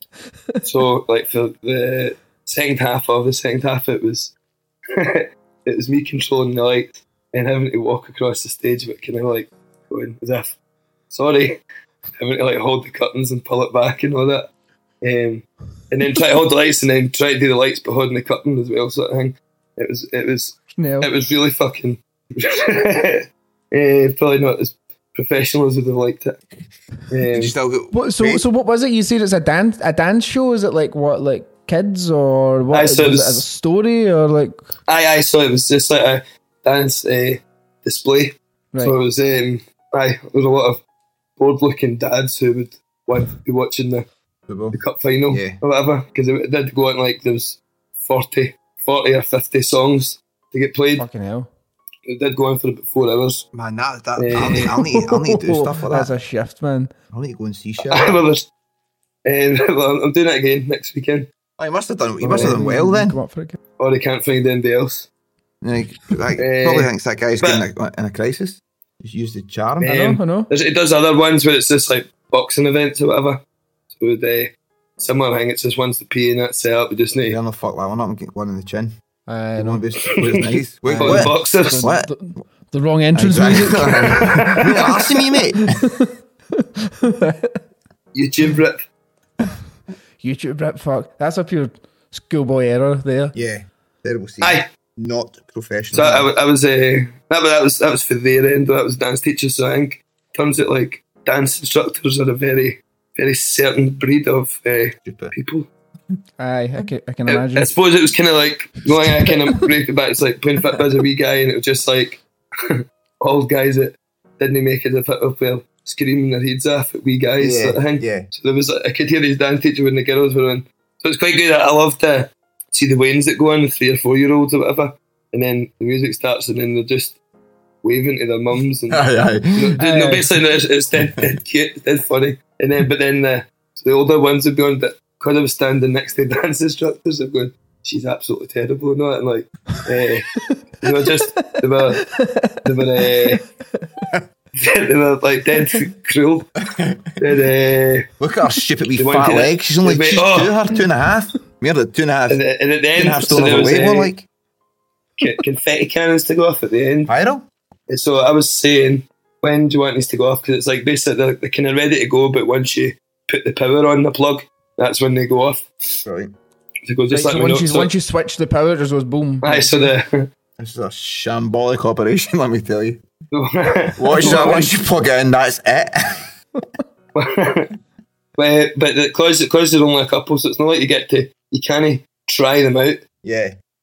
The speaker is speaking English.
so, like, for the second half of the second half, it was it was me controlling the lights and having to walk across the stage, but kind of like going as if, sorry, having to like hold the curtains and pull it back and all that. Um, and then try to hold the lights and then try to do the lights but holding the curtain as well, sort of thing. It was, it was, No. it was really fucking. Eh, probably not as professional as would have liked it. Um, Did you still get What, so, so what was it? You said it's a dance, a dance show. Is it like what, like kids or what? Aye, is so it it's- as a story or like? Aye, aye. So it was just like a dance uh, display. Right. So it was, um, aye, there was a lot of bored-looking dads who would want to be watching the, football? the cup final Yeah. or whatever because it did go on like there was 40, 40 or fifty songs to get played. Fucking hell. It did go on for about four hours. Man, that, that Yeah. I'll, need, I'll, need, I'll need to do stuff like That's that. a shift, man. I'll need to go and see shit. Aye, well, there's- um, well, I'm doing it again next weekend, Oh, you must have done. You must have done well then. Mm, Come up for it. or I can't find anybody else. Like, like, Eh, probably thinks that guy's but- getting a, in a crisis. Just use the charm. I know, I know. There's, it does other ones where it's just like boxing events or whatever. So eh, they similar thing. It's just one's the P and that's it. We just need Yeah, no, fuck that one up. I'm getting one in the chin. I You know, know. this was nice. Wait, for the what? boxers. What? The, the wrong entrance music. You're asking me, mate. YouTube rip. YouTube rip fuck. That's a pure schoolboy error there. Yeah, terrible scene. Aye. Not professional. So I, wa- I was uh, that, wa- that was that was for their end. That was dance teachers. So I think turns out like dance instructors are a very very certain breed of uh, Stupid. people. Aye, I can, I can I, imagine. I suppose it was kind of like the only way I kind of break it back. It's like playing football as a wee guy, and it was just like old guys that didn't make it a football player screaming their heads off at wee guys. Yeah, sort of thing. yeah. So there was I could hear these dance teacher when the girls were on. So it's quite good. I love to see the wains that go on, the three or four year olds or whatever, and then the music starts, and then they're just waving to their mums and Aye, aye. no, no, basically, it's, it's dead, dead cute, dead funny. And then, but then the, so the older ones would be on, but because I was standing next to dance instructors, I'm going, she's absolutely terrible and all that. And like, eh, they were just, they were, they were, eh, they were like dead cruel. And, eh, Look at her stupid wee The one fat thing that- leg. She's only the way- she's oh. two, her two and a half. We're the two and a half. and, and at two the and a half end, so stone there was overweight. We're eh, like con- confetti cannons to go off at the end. viral. And so I was saying, when do you want these to go off? Because it's like basically they're, they're kind of ready to go, but once you put the power on the plug, that's when they go off. Brilliant. So go just Right, let so me know. once, you, So- once you switch the power, it just goes boom. Aye, so the This is a shambolic operation. Let me tell you. Watch watch that. Once you plug it in, that's it. but but because because there's only a couple, so it's not like you get to you can't try them out. yeah.